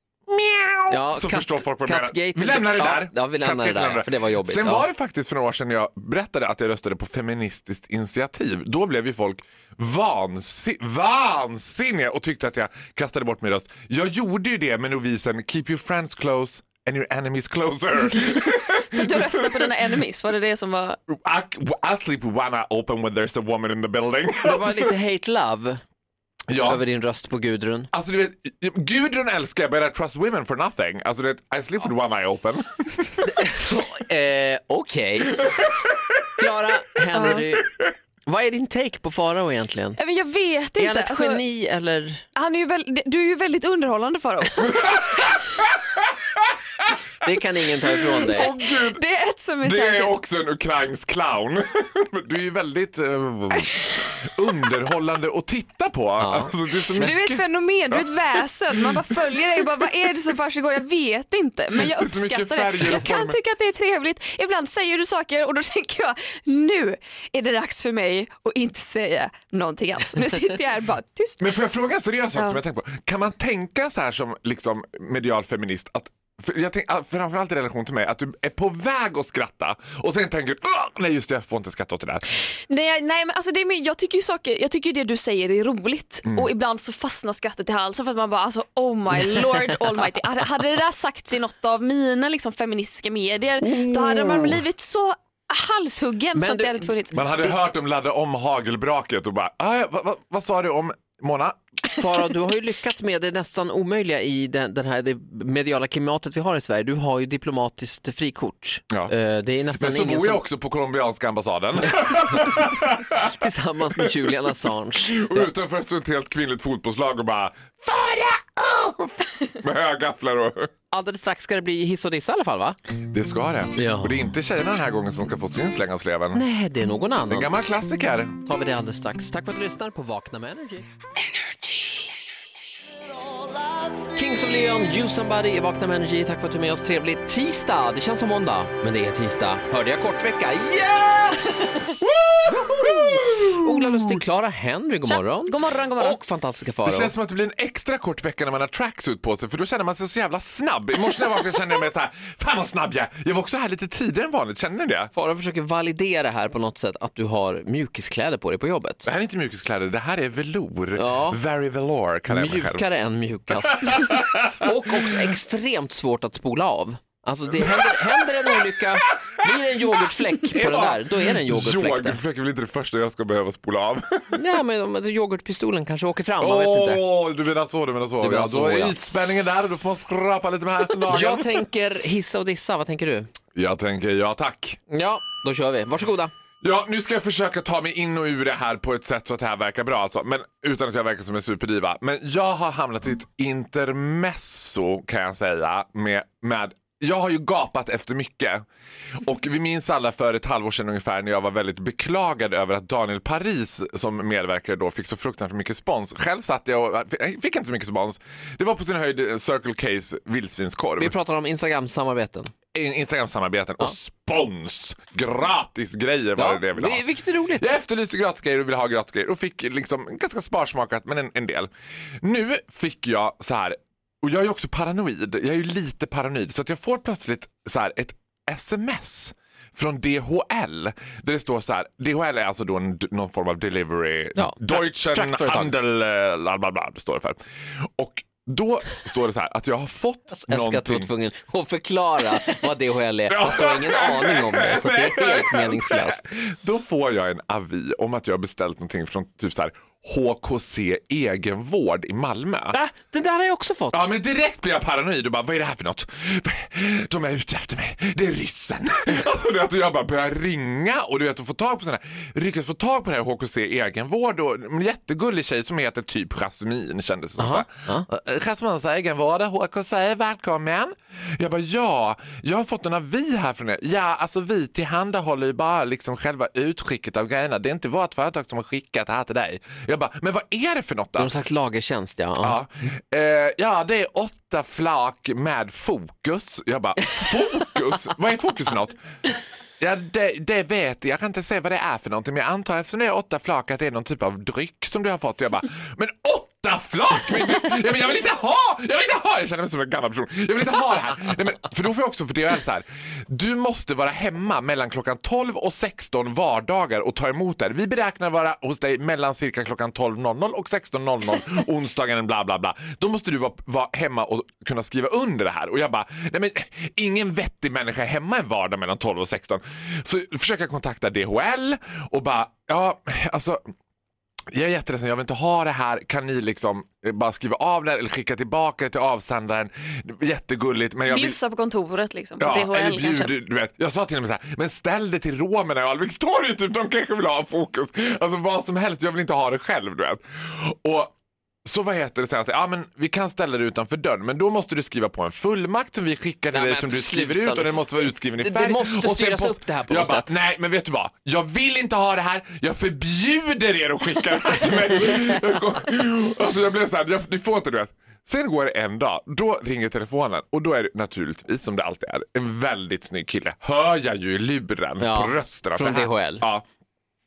Mjau! Ja, så katt- förstår folk vad jag menar. kattgate- Vi lämnar det ja, där. ja, vi lämnar Kattgate det där, för det var jobbigt, Sen ja. var det faktiskt för några år sedan jag berättade att jag röstade på Feministiskt initiativ. Då blev ju folk vansi- vansinniga och tyckte att jag kastade bort min röst. Jag gjorde ju det med novisen Keep your friends close and your enemies closer. Så du röstar på dina enemies? Var det det som var? I, I sleep with one eye open when there's a woman in the building. Det var lite hate love ja. över din röst på Gudrun. Alltså du vet, Gudrun älskar jag, but I trust women for nothing. Alltså du vet, I sleep with one eye open. Eh, Okej. Clara Henry, vad är din take på Farao egentligen? Nej, men Jag vet Är han inte. ett Alltså, geni eller? han är ju väl... Du är ju väldigt underhållande Farao. Det kan ingen ta ifrån dig. Åh gud! Det är ett som är Det säkert. är också en ukrainsk clown. Men Du är ju väldigt eh, underhållande att titta på. Alltså, det är så mycket, Du är ett fenomen, du är ett väsen. Man bara följer dig och bara, vad är det som försiggår? Jag vet inte, men jag Det är så mycket uppskattar det. färger och Jag kan former. tycka att det är trevligt. Ibland säger du saker och då tänker jag, nu är det dags för mig att inte säga någonting alls. Nu sitter jag här bara tyst. men får jag fråga en seriös sak Ja. som jag tänkt på? Kan man tänka så här som liksom, medial feminist att för jag tänk, ah, framförallt i relation till mig, att du är på väg att skratta och sen tänker du "Åh, nej just det, jag får inte skratta åt det där. Nej, nej men alltså det är, mer- jag tycker ju saker, jag tycker ju det du säger är roligt Mm. och ibland så fastnar skrattet i halsen för att man bara alltså oh my lord almighty. Hade, hade det där sagts i något av mina liksom, feministiska medier då Oh. hade man blivit så halshuggen Men så att du- det hade inte funnits. Man hade hört dem ladda om hagelbraket och bara, "Ah, ja, vad, vad, vad sa du om Mona? Farao, du har ju lyckats med det nästan omöjliga i den, den här, det mediala klimatet vi har i Sverige. Du har ju diplomatiskt frikort. Ja. Eh, Det är nästan Men så ingen bor jag som också på colombianska ambassaden tillsammans med Julian Assange. och utanför står ett helt kvinnligt fotbollslag och bara Farao! Med högafflar och... Alldeles strax ska det bli hiss och diss i alla fall va? Det ska det. Ja. Och det är inte tjejerna den här gången som ska få sin släng av sleven. Nej, Mm, det är någon En annan. gammal klassiker. tar vi det alldeles strax. Tack för att du lyssnar på Vakna med Energy. Kings of Leon, You Somebody i Vakna med Energy. Tack för att du är med oss. Trevlig tisdag. Det känns som måndag, men det är tisdag. Hörde jag kortvecka? Yeah! Ola Lustig, Clara Henry, god Tja. morgon. God morgon, god morgon. Och fantastiska Det Farao. känns som att det blir en extra kort vecka när man har tracksuit på sig för då känner man sig så jävla snabb. I morse när jag vaknade kände jag mig så här, fan vad snabb jag är. Jag var också här lite tidigare än vanligt, känner ni det? Farao försöker validera här på något sätt att du har mjukiskläder på dig på jobbet. Det här är inte mjukiskläder, det här är velour. Ja. Very velour kallar jag mig själv. Mjukare än mjukast. Och också extremt svårt att spola av. Alltså det händer, händer en olycka, blir det en yoghurtfläck på den där, då är det en yoghurtfläck där. Yoghurtfläck är väl inte det första jag ska behöva spola av. Nej men om- yoghurtpistolen kanske åker fram, man vet inte. Åh, du menar så, du menar så. Du menar ja, så, då är ja. ytspänningen där och då får man skrapa lite med nageln. Jag tänker hissa och dissa, vad tänker du? jag tänker ja tack. Ja, då kör vi. Varsågoda. Ja, nu ska jag försöka ta mig in och ur det här på ett sätt så att det här verkar bra alltså. Men utan att jag verkar som en superdiva. Men jag har hamnat i ett intermezzo kan jag säga. Med, med, jag har ju gapat efter mycket. Och vi minns alla för ett halvår sedan ungefär när jag var väldigt beklagad över att Daniel Paris som medverkare då fick så fruktansvärt mycket spons. Själv satt jag och jag fick inte så mycket spons. Det var på sin höjd eh, Circle K's vildsvinskorv. Vi pratar om Instagram-samarbeten. In- Instagram-samarbeten och spons. Gratis grejer var Ja, det det jag ville ha. vi- vilket är roligt. Jag efterlyste gratisgrejer och ville ha gratisgrejer och fick liksom ganska sparsmakat men en, en del. Nu fick jag så här, och jag är ju också paranoid, jag är ju lite paranoid så att jag får plötsligt så här ett sms från DHL. Där det står så här, DHL är alltså då en, någon form av delivery, Ja, Deutschen fraktföretag. Handel, eh, bla bla bla, det står det för. Och då står det så här att jag har fått Alltså, Jag ska någonting. vara tvungen att förklara vad DHL är. Alltså, jag har ingen aning om Alltså, det, så det är helt meningslöst. Då får jag en avi om att jag har beställt någonting från typ så här HKC egenvård i Malmö. Äh, den där har jag också fått. Ja men direkt blir jag paranoid och bara vad är det här för något? De är ute efter mig, det är ryssen. Och det- och jag bara börjar ringa och du vet att få tag på sådana här, lyckas få tag på den här HKC egenvård och en jättegullig tjej som heter typ Jasmine kändes det som. Aha, Uh Jasmines egenvård, HKC, välkommen. Jag bara ja, jag har fått en avi här från er. Ja, alltså vi tillhandahåller ju bara liksom själva utskicket av grejerna. Det är inte vårt företag som har skickat det här till dig. Jag bara, men vad är det för något då? Någon slags lagertjänst ja. Ja. Eh, ja, det är åtta flak med fokus. Jag bara, fokus? vad är fokus för något? Ja, det, det vet jag. Jag kan inte säga vad det är för någonting, men jag antar eftersom det är åtta flak att det är någon typ av dryck som du har fått. Jag bara, men åtta flak? Men, du- ja, men jag vill inte ha! Jag vill inte ha! Jag känner mig som en gammal person. Jag vill inte ha det här. Nej, men, för då får jag också för det är så här. Du måste vara hemma mellan klockan 12 och 16 vardagar och ta emot det. här. Vi beräknar vara hos dig mellan cirka klockan 12.00 och 16.00 onsdagen bla bla bla. Då måste du vara, vara hemma och kunna skriva under det här. Och jag bara, nej men ingen vettig människa är hemma en vardag mellan 12 och 16. Så försöker jag kontakta DHL och bara, ja alltså jag är jätteledsen, jag vill inte ha det här. Kan ni liksom eh, bara skriva av det här eller skicka tillbaka det till avsändaren? Jättegulligt. Men jag vill... Bjussa på kontoret liksom, på Ja, eller DHL bjud, kanske. du vet. Jag sa till dem så här, men ställ det till romerna i Alvikstorget, typ, de kanske vill ha fokus. Alltså vad som helst, jag vill inte ha det själv. Du vet. Och så vad heter det sen? Så, ja, men vi kan ställa det utanför dörren, men då måste du skriva på en fullmakt som vi skickar Nej, till dig men som du sluta skriver ut nu. och den måste vara utskriven i Det- det färg. måste Och sen styras post- upp det här på jag något bara, sätt. Nej, men vet du vad? Jag vill inte ha det här. Jag förbjuder er att skicka det här till mig. Jag kom, alltså jag blev så här, jag, ni får inte du vet. Sen går det en dag, då ringer telefonen och då är det naturligtvis som det alltid är en väldigt snygg kille. Hör jag ju i luren Ja, på rösten. att från det här- DHL. Ja.